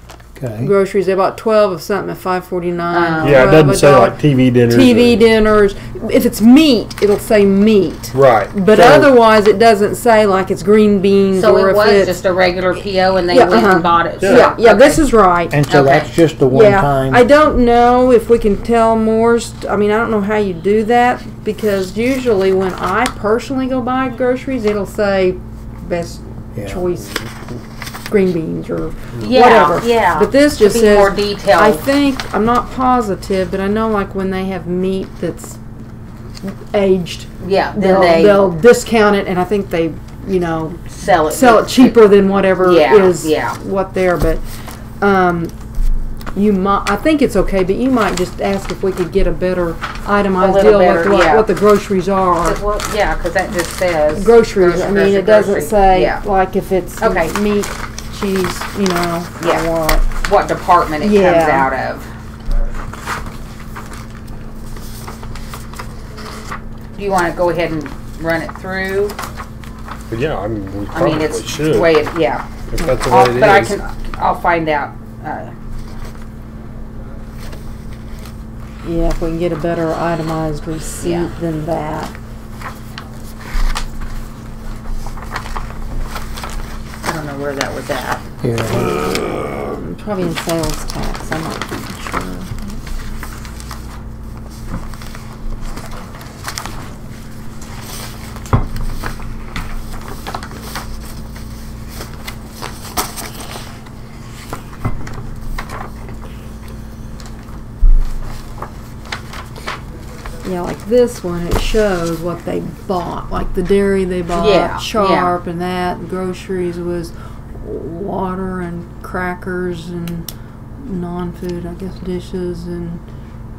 okay. Groceries. They bought twelve of something at five forty nine. Yeah, it doesn't say like TV dinners. TV or- dinners. If it's meat, it'll say meat. Right. But So, otherwise, it doesn't say like it's green beans So or it if was it's just a regular PO and they Yeah, went and uh-huh. bought it. yeah, yeah, this Okay. is right. And so Okay. that's just the one Yeah, time. I don't know if we can tell Moore's. I mean, I don't know how you do that because usually when I personally go buy groceries, it'll say best Yeah. choice green beans or Yeah, whatever. yeah. But this To just be says more detailed. I think I'm not positive, but I know like when they have meat that's aged, Yeah, then they'll, they they'll discount it, and I think they, you know, sell it. sell it cheaper than whatever Yeah, is yeah. what there. But um, you might, I think it's okay. But you might just ask if we could get a better itemized little deal better, with what, yeah. what the groceries are. Well, yeah, because that just says Groceries. I grocery, mean, grocery, it doesn't grocery. say yeah. like if it's Okay. meat, cheese, you know, or Yeah. what. what department it Yeah. comes out of. Do you want to go ahead and run it through? Yeah, I mean, we I probably mean, it's should. the way it, yeah. if that's the way I'll, it but I is. can, I'll find out. Uh, Yeah, if we can get a better itemized receipt Yeah. than that. I don't know where that was at. Yeah, Um, Probably in sales tax. I'm not sure. Yeah, like this one, it shows what they bought, like the dairy they bought, Yeah, yeah. Sharp, and that groceries was water and crackers and non-food, I guess, dishes and